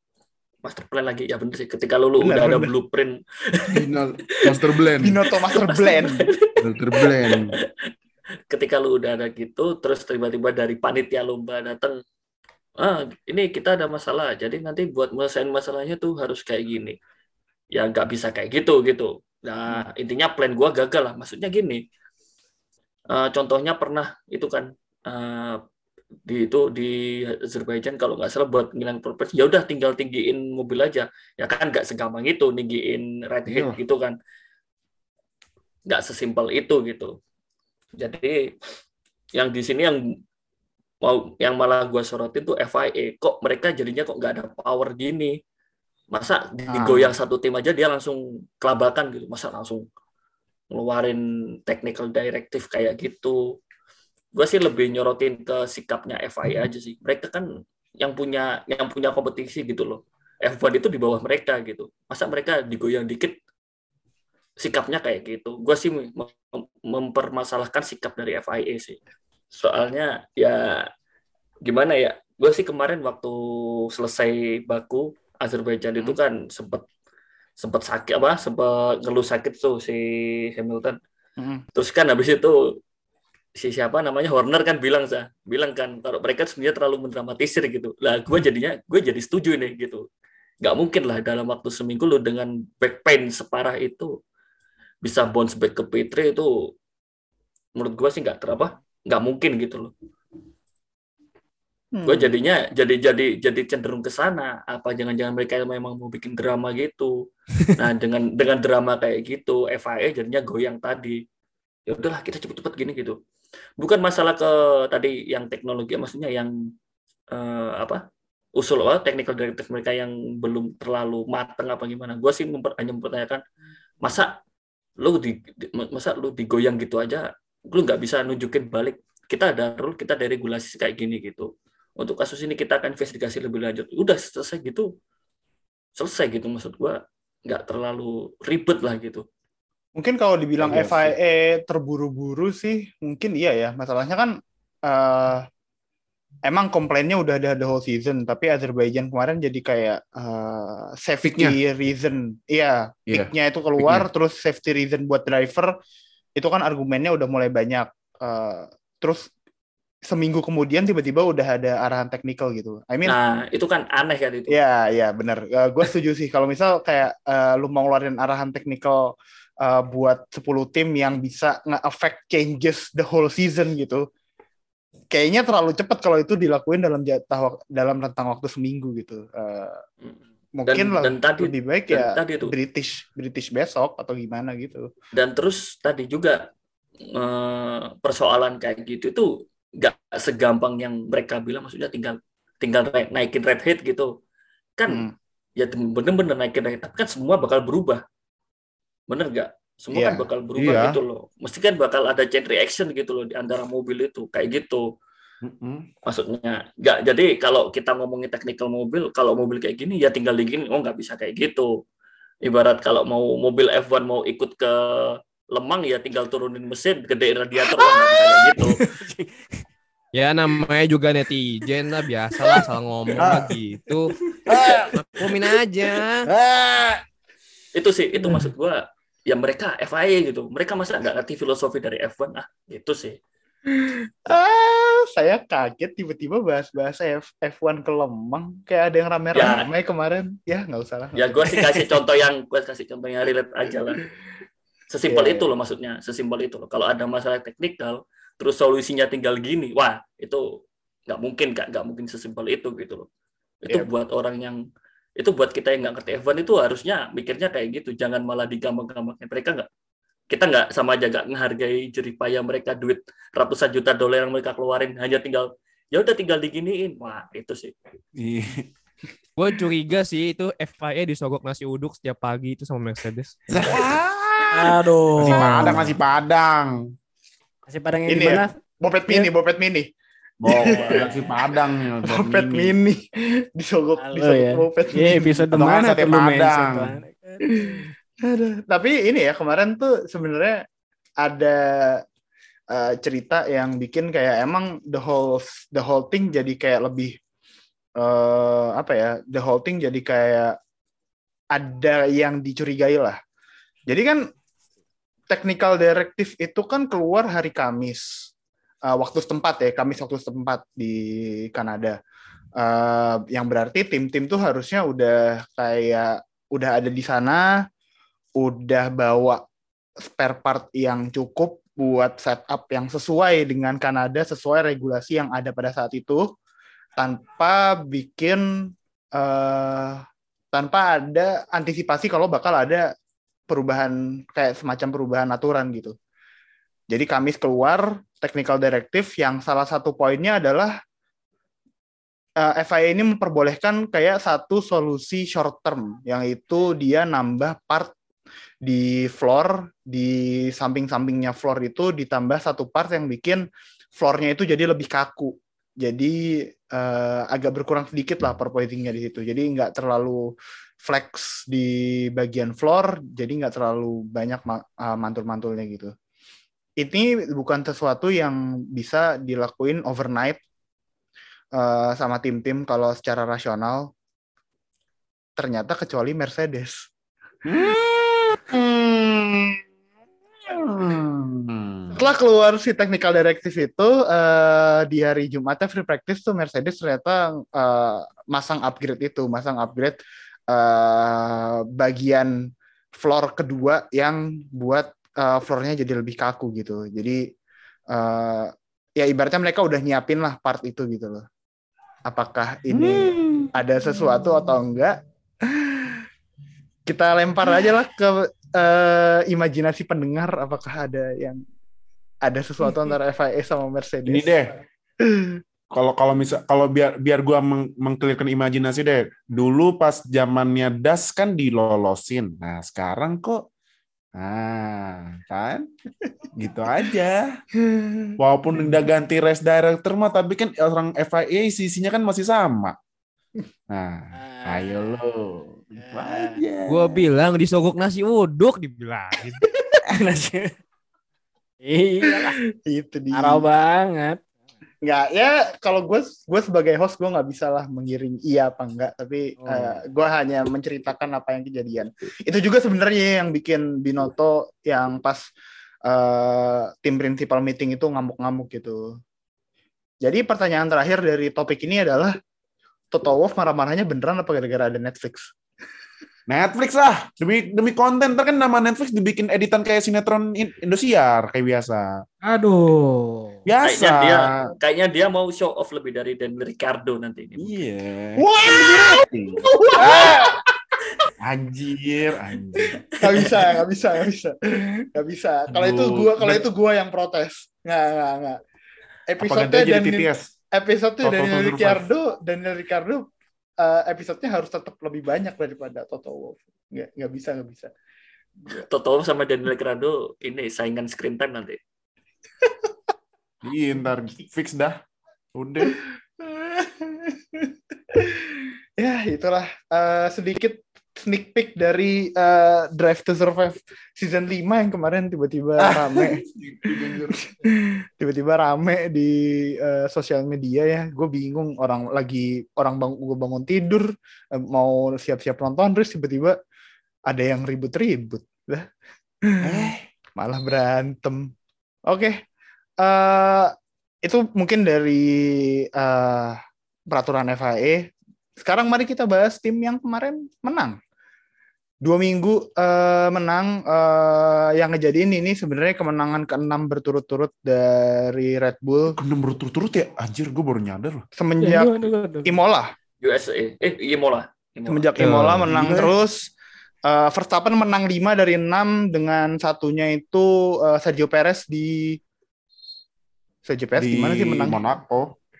master plan lagi ya bener sih. Ketika lu, lu Bener, udah ada bener. blueprint, Final Master Blend. Binoto Master Blend. Master Blend. ketika lu udah ada gitu, terus tiba-tiba dari panitia lomba datang, ah ini kita ada masalah, jadi nanti buat menyelesaikan masalahnya tuh harus kayak gini. Ya nggak bisa kayak gitu gitu. Nah intinya plan gua gagal lah. Maksudnya gini, eh, contohnya pernah itu kan eh, di itu di Azerbaijan kalau nggak salah buat ngilang purpose ya udah tinggal tinggiin mobil aja. Ya kan nggak segampang itu tinggiin red head Iya. gitu kan. Nggak sesimpel itu gitu. Jadi yang di sini yang mau yang malah gua sorotin tuh FIA kok mereka jadinya kok nggak ada power gini? Masa di- Ah. digoyang satu tim aja dia langsung kelabakan gitu. Masa langsung ngeluarin technical directive kayak gitu gue sih lebih nyorotin ke sikapnya FIA aja sih. Mereka kan yang punya yang punya kompetisi gitu loh. F1 itu di bawah mereka gitu. Masa mereka digoyang dikit? Sikapnya kayak gitu. Gue sih mem- mempermasalahkan sikap dari FIA sih. Soalnya ya gimana ya? Gue sih kemarin waktu selesai Baku Azerbaijan itu kan sempat sempat sakit apa sempat ngeluh sakit tuh si Hamilton. Mm. terus kan habis itu si siapa namanya Horner kan bilang sah bilang kan kalau mereka sebenarnya terlalu mendramatisir gitu. Lah gue jadinya gue jadi setuju nih gitu. Nggak mungkin lah dalam waktu seminggu lu dengan back pain separah itu bisa bounce back ke P3 itu menurut gue sih nggak terapa nggak mungkin gitu loh. Hmm. gue jadinya jadi jadi jadi cenderung ke sana. Apa jangan-jangan mereka memang mau bikin drama gitu. Nah dengan dengan drama kayak gitu FIA jadinya goyang tadi ya udahlah kita cepet-cepet gini gitu. Bukan masalah ke tadi yang teknologi maksudnya yang eh, apa usul apa technical directive mereka yang belum terlalu matang apa gimana. Gue sih memper, hanya mempertanyakan masa lu di, di- masa lu digoyang gitu aja lu nggak bisa nunjukin balik. Kita ada rule kita ada regulasi kayak gini gitu. Untuk kasus ini kita akan investigasi lebih lanjut. Udah selesai gitu. Selesai gitu maksud gua. Nggak terlalu ribet lah gitu Mungkin kalau dibilang Iya sih. FIA terburu-buru sih, mungkin iya ya. Masalahnya kan eh, emang komplainnya udah ada the whole season, tapi Azerbaijan kemarin jadi kayak eh, safety reason. Iya, Iya, picknya itu keluar, terus safety reason buat driver, itu kan argumennya udah mulai banyak. Eh, terus seminggu kemudian tiba-tiba udah ada arahan technical gitu. I mean, nah itu kan aneh kan itu Ya, ya benar. gue setuju sih. Kalau misal kayak eh, lu mau ngeluarin arahan teknikal eh, buat 10 tim yang bisa nge-affect changes the whole season gitu. Kayaknya terlalu cepat kalau itu dilakuin dalam jatah dalam rentang waktu seminggu gitu. Eh, mungkin Dan- dan tadi- lebih baik dan ya tadi tuh British British besok atau gimana gitu. dan terus tadi juga eh, persoalan kayak gitu itu nggak segampang yang mereka bilang maksudnya tinggal tinggal naik- naikin red head gitu kan Hmm. ya bener-bener naikin naikin tapi kan semua bakal berubah bener nggak semua Iya. kan bakal berubah Iya. gitu loh mesti kan bakal ada chain reaction gitu loh di antara mobil itu kayak gitu Mm-mm. maksudnya nggak jadi kalau kita ngomongin technical mobil kalau mobil kayak gini ya tinggal di gini oh nggak bisa kayak gitu ibarat kalau mau mobil F1 mau ikut ke Lemang ya tinggal turunin mesin gedein radiator oh, nggak bisa kayak gitu Ya namanya juga netizen lah biasalah salah ngomong lah gitu. Maklumin aja. Ah, itu sih itu maksud gua ya mereka FIA gitu. Mereka masa nggak ngerti filosofi dari F1 ah gitu sih. Ah, saya kaget tiba-tiba bahas-bahas F F1 ke Lemang kayak ada yang rame-rame kemarin. Ya nggak usah lah. ya gua sih kasih contoh yang gua kasih contoh yang relate aja lah. Sesimpel Iya, itu loh maksudnya sesimpel itu loh. Kalau ada masalah teknikal terus solusinya tinggal gini wah itu nggak mungkin kak. Nggak mungkin sesimpel itu gitu loh. Itu Iya. buat orang yang itu buat kita yang nggak ngerti F1 itu harusnya mikirnya kayak gitu jangan malah digampang-gampangin mereka nggak kita nggak sama aja nggak menghargai jerih payah mereka duit ratusan juta dolar yang mereka keluarin hanya tinggal ya udah tinggal diginiin wah itu sih Iya. Gue curiga sih itu FIA disogok nasi uduk setiap pagi itu sama Mercedes. Aduh. Nasi Padang, nasi Padang. Nasi padang yang Ini mana? Bopet mini, bopet mini. Bawa nasi Padang nih. Bopet mini. Disogok, disogok ya. bopet Iya, mini. episode Atau nggak mana sate Padang. Aduh. Tapi ini ya kemarin tuh sebenarnya ada eh, cerita yang bikin kayak emang the whole the whole thing jadi kayak lebih eh apa ya the whole thing jadi kayak ada yang dicurigai lah. Jadi kan technical directive itu kan keluar hari Kamis Eh, waktu setempat ya Kamis waktu setempat di Kanada. Eh, yang berarti tim-tim tuh harusnya udah kayak udah ada di sana, udah bawa spare part yang cukup buat setup yang sesuai dengan Kanada, sesuai regulasi yang ada pada saat itu, tanpa bikin eh, tanpa ada antisipasi kalau bakal ada perubahan kayak semacam perubahan aturan gitu. Jadi Kamis keluar technical directive yang salah satu poinnya adalah eh, FIA ini memperbolehkan kayak satu solusi short term yang itu dia nambah part di floor di samping-sampingnya floor itu ditambah satu part yang bikin floornya itu jadi lebih kaku. Jadi eh, agak berkurang sedikit lah perpointingnya di situ. Jadi nggak terlalu flex di bagian floor, jadi nggak terlalu banyak eh, mantul-mantulnya gitu. Ini bukan sesuatu yang bisa dilakuin overnight eh, sama tim-tim kalau secara rasional. Ternyata kecuali Mercedes. Hmm. Setelah keluar si technical directive itu eh, di hari Jumatnya free practice tuh Mercedes ternyata eh, masang upgrade itu, masang upgrade eh, bagian floor kedua yang buat eh, floornya jadi lebih kaku gitu. Jadi eh, ya ibaratnya mereka udah nyiapin lah part itu gitu loh. Apakah ini ada sesuatu atau enggak? Kita lempar aja lah ke eh, imajinasi pendengar apakah ada yang ada sesuatu antara FIA sama Mercedes. Ini deh. Kalau kalau misal kalau biar biar gua meng, mengkelirkan imajinasi deh. Dulu pas zamannya Das kan dilolosin. Nah, sekarang kok Nah, kan? Gitu aja. Walaupun udah ganti race director mah tapi kan orang FIA sisinya kan masih sama. Nah, ayo lo. Gitu aja. Gue bilang disogok nasi uduk dibilangin. Nasi. Iya itu dia. parah banget. Nggak ya kalau gue gue sebagai host gue nggak bisa lah mengiring iya apa enggak tapi Oh. gue hanya menceritakan apa yang kejadian. Itu juga sebenarnya yang bikin Binoto yang pas eh, tim principal meeting itu ngamuk-ngamuk gitu. Jadi pertanyaan terakhir dari topik ini adalah Toto Wolff marah-marahnya beneran apa gara-gara ada Netflix? Netflix lah demi demi konten ntar kan nama Netflix dibikin editan kayak sinetron In- Indosiar kayak biasa Aduh. biasa Kayaknya dia kayaknya dia mau show off lebih dari Daniel Ricardo nanti ini. iya Wah, Ah! anjir anjir nggak bisa, nggak bisa, nggak bisa, nggak bisa. Kalau itu gua, kalau itu gua yang protes. Nggak, nggak, nggak. Episode TTS episode Survive. Ricardo, Daniel Ricardo eh, episodenya harus tetap lebih banyak daripada Toto Wolff. Nggak, nggak bisa, nggak bisa. Toto sama Daniel Grado ini saingan screen time nanti. Iya ntar fix dah. Udah. ya, itulah eh, sedikit sneak peek dari eh, Drive to Survive season 5 yang kemarin tiba-tiba rame. tiba-tiba rame di eh, sosial media ya. Gue bingung orang lagi orang bang gue bangun tidur eh, mau siap-siap nonton terus tiba-tiba ada yang ribut-ribut. Lah. Malah berantem. Oke. eh itu mungkin dari eh, peraturan FIA. Sekarang mari kita bahas tim yang kemarin menang. Dua minggu eh, menang eh, yang ngejadiin ini sebenarnya kemenangan keenam berturut-turut dari Red Bull Kena berturut-turut ya? Anjir, gue baru nyadar loh. semenjak Aduh, aduh, aduh. Imola. USA. Eh, Imola. Imola. Semenjak Ya, Imola menang gila. terus. Eh, Verstappen menang 5 dari 6 dengan satunya itu eh, Sergio Perez di Sergio Perez di mana sih menang? Monaco.